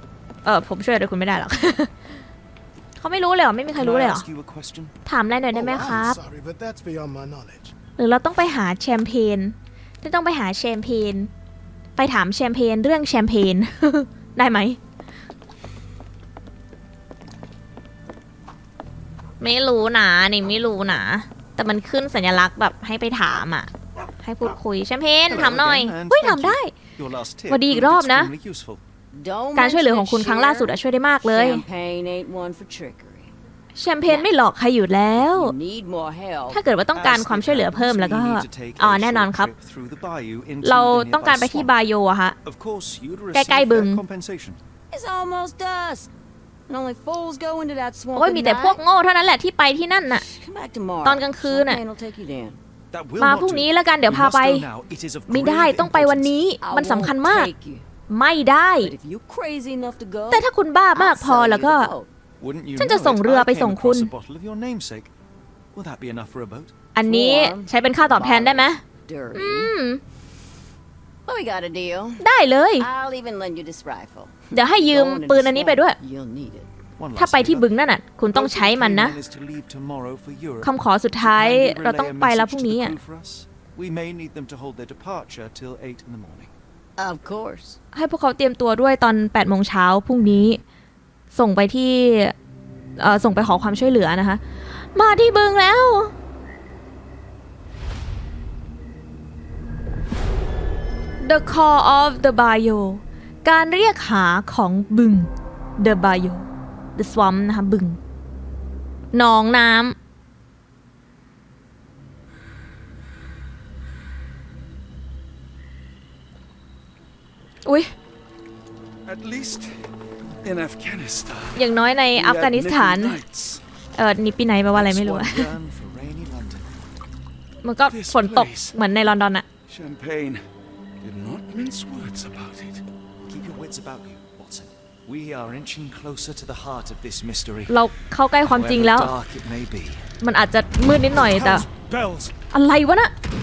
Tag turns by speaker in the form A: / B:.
A: เออผมช่วยอะไรคุณไม่ได้หรอก เขาไม่รู้เลยเหรอ ไม่มีใคร
B: Can
A: รู้
B: I
A: เลยเหรอ
B: ask you a question?
A: ถามอะไรหน่อยได้ไหม
C: Oh,
A: ค
C: I'm
A: รับ
C: sorry, but that's beyond my knowledge.
A: หรือเราต้องไปหาแชมเปญจะต้องไปหาแชมเปญ ไปถามแชมเปญเรื่องแชมเปญ ได้ไหม ไม่รู้นะนี่ไม่รู้นะแต่มันขึ้นสัญลักษณ์แบบให้ไปถามอะ ให้พูดคุยแชมเปญ
B: Hello
A: ถามหน่อย
B: again, and
A: เฮ้ย
B: thank
A: ถามได้
B: Your last tip
A: สวัสดีอีก
B: proved
A: รอบนะ
B: extremely useful.
D: Don't
A: การช่วยเหลือของ
D: mention
A: คุณ
D: it,
A: ครั้งล่าสุด
D: Cher.
A: อะช่วยได้มากเลย
D: Champagne ain't one for trickery.
A: แชมเปญไม่หลอกใครอยู่แล้ว
D: You need more help.
A: ถ้าเกิดว่าต้องการ
B: As
A: ความ
B: it
A: ช่วยเหลือเพิ่ม
B: happens,
A: แล้วก็
B: we need to take a
A: อ๋อ แน่นอน
B: short
A: ครับ
B: trip through the bayou into
A: เรา
B: the
A: ต้องการ
B: nearby
A: ไปที่
B: swamp.
A: บาโยอะฮะ
B: Of course, you'd
A: ใกล้
B: receive
A: ๆบึง
B: fair compensation.
D: It's almost dusk. And only fools go into that swamp
A: โอ้ย
D: at
A: มีแต่พวก
D: night.
A: โง่เท่านั้นแหละที่ไปที่นั่นน่ะ
D: Come back tomorrow.
A: ตอนกลางคืนน่ะ
D: Champagne will take you down.
B: That will
A: มา
B: not
A: พรุ่ง
B: do.
A: นี้แล้วกันเดี๋ยว
B: We
A: พา
B: must
A: ไป
B: go now. It is of
A: ไม่ได้
B: grave
A: ต้องไปวัน
B: importance.
A: นี้
D: I
A: มันสำคัญ
D: won't
A: มาก
D: take you.
A: ไม่ได้
D: But if you're crazy enough to go,
A: แต่ถ้าคุณบ้ามาก
D: I'll
A: พอ
D: sell
A: แล้ว
D: you
A: ก็
D: the boat.
B: Wouldn't you
A: ฉันจะ
B: know
A: ส่ง
B: it,
A: เรือ
B: I
A: ไป
B: came
A: ส่ง
B: across
A: คุณ
B: a bottle of your namesake. Will that be enough for a boat?
A: อันนี้ใช้เป็นค่าตอบแทนได้ไหม
D: Dirty.
A: อืม
D: But we got a deal.
A: ได้เลย
D: I'll even lend you this rifle.
A: เดี๋ยวให้ยืม
D: Going into
A: ปืนอันนี้ไปด้วย
D: swamp, You'll need it.
B: One
A: ถ้า
B: last
A: ไปที่
B: favor.
A: บึงนั่นน่ะ คุณต้องใช้มันนะ
B: Boat we came on is to leave tomorrow for Europe.
A: คำขอสุดท้าย
B: Kindly relay
A: เราต้อง
B: a
A: ไปแล้ว
B: message
A: พรุ่ง
B: to the
A: นี้อะ
B: crew for us. We may need them to hold their departure till 8 in the morning.
D: Of course.
A: ให้พวกเขาเตรียมตัวด้วยตอน8โมงเช้าพรุ่งนี้ ส่งไปที่เอ่อส่งไปขอความช่วยเหลือนะคะ มาที่บึงแล้ว The Call of the Bayou การเรียกหาของบึง The Bayou The Swamp นะคะบึงหนองน้ำอุ๊ย
E: At least in Afghanistan.
A: อย่างน้อยใน
E: we had
A: อัฟกานิสถาน
E: nippy nights.
A: เออนิปปีไหนแปลว่าอะไรไม่รู้
B: One
A: อะ
B: yearn for rainy London.
A: มันก็ฝนตกเหมือนในลอนดอนอะ
E: Champagne did not mince words about it.
B: Keep your wits about you, Watson. We are inching closer to the heart of this mystery.
A: เราเข้าใกล้ความจริงแล้ว
B: However dark it may be.
A: มันอาจจะมืดนิดหน่อยแต่
B: bells.
A: อะไรวะน่ะ